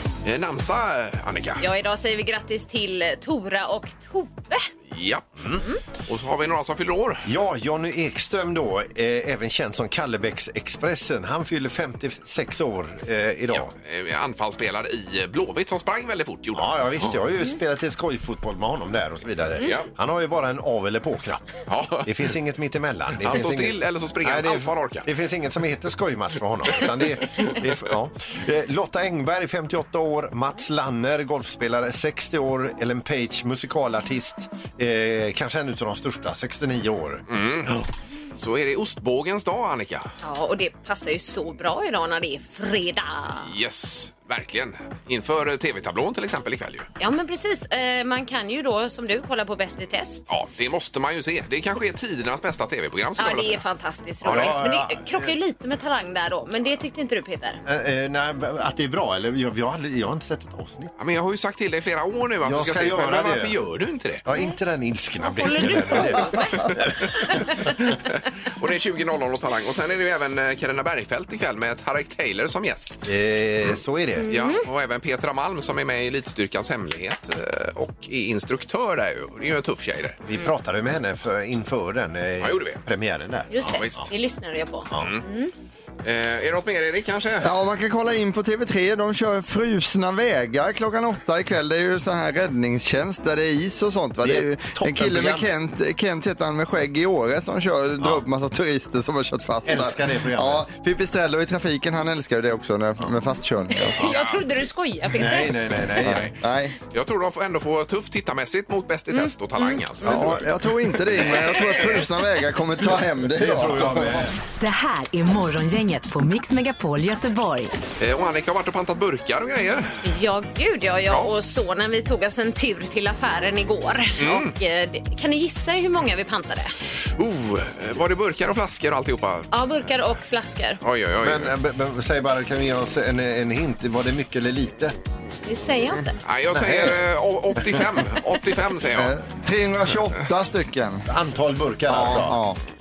Eh, Namnsdag, eh, Annika. Ja, idag säger vi grattis till eh, Tora och Tove. Ja. Mm. Och så har vi några som fyller år. Ja, Jonny Ekström då, eh, även känd som Kallebäcksexpressen. Han fyller 56 år eh, idag. Ja. Eh, Anfallsspelare i eh, Blåvitt som sprang väldigt fort. Gjorde Mm. Ja, han. Mm. visst. Jag har ju spelat lite skojfotboll med honom där och så vidare. Ja. Han har ju bara en av eller på-knapp. Ja. Det finns inget mittemellan. Det Han finns står inget- still eller så springer han det, allt vad han orkar. Det finns inget som heter skojmatch för honom. Utan det, det, ja. Eh, Lotta Engberg, 58 år. Mats Lanner, golfspelare, 60 år. Ellen Page, musikalartist. Eh, kanske en utav de största, 69 år. Mm. Så är det ostbågens dag, Annika. Ja, och det passar ju så bra idag när det är fredag. Yes, verkligen. Inför eh, tv-tablån till exempel ikväll ju. Ja, men precis. Eh, Man kan ju då, som du, kolla på Bäst i test. Ja, det måste man ju se. Det kanske är tidernas bästa tv-program skulle Ja, jag vilja det är säga. fantastiskt Ja, roligt. ja, Men ja. det krockar ju lite med Talang där då. Men det tyckte inte du, Peter. Eh, eh, nej, att det är bra? Eller? Jag, jag, har aldrig- jag har inte sett ett avsnitt. Ja, men jag har ju sagt till dig i flera år nu att Jag du ska, ska se på göra Men det. varför gör du inte det? Ja, inte den ilskna blicken. Håller du på eller? Och det är 20.00 och Talang. Och sen är det ju även eh, Carina Bergfeldt ikväll med Tarek Taylor som gäst. Eh, så är det. Ja, och även Petra Malm som är med i Elitstyrkans hemlighet eh, och är instruktör där ju. Och Det är ju en tuff tjej det. Vi pratade med henne för, inför den eh, Ja, gjorde vi. premiären där. Just Ja, det, visst. det lyssnade jag på. Mm. Eh, är det något mer Erik kanske? Ja, man kan kolla in på TV3. De kör Frusna vägar klockan åtta ikväll. Det är ju så här räddningstjänst där det är is och sånt. Va? Det Det är är ju en kille med toppenprogram. Kent, Kent heter han med skägg i året som kör, drar upp massa turister som har kört fast. där. Älskar det programmet. Ja, Pipistrello i trafiken, han älskar ju det också när, med fastkörning. Jag trodde du skojade, Peter. Nej, nej, nej. nej. Nej, Jag tror de får ändå få tufft tittarmässigt mot Bäst Mm. i test och Talang alltså. ja, jag tror inte det Ingmar. Jag tror att Frusna vägar kommer ta hem det idag. Det här är Morgongänget på Mix Megapol Göteborg. Eh, och Annika har varit och pantat burkar och grejer. Ja, gud ja. Jag och sonen vi tog oss en tur till affären igår. Och, eh, det- kan ni gissa hur många vi pantade? Oh, eh, var det burkar och flaskor och alltihopa? Ja, burkar och flaskor. Oj, oj, oj. Men, eh, b- b- säg bara, kan vi ge oss en, en hint? Var det mycket eller lite? Det säger jag inte. Nej, jag säger eh, å- 85. 85 säger jag. Eh, 328 stycken. Antal burkar alltså? Ja,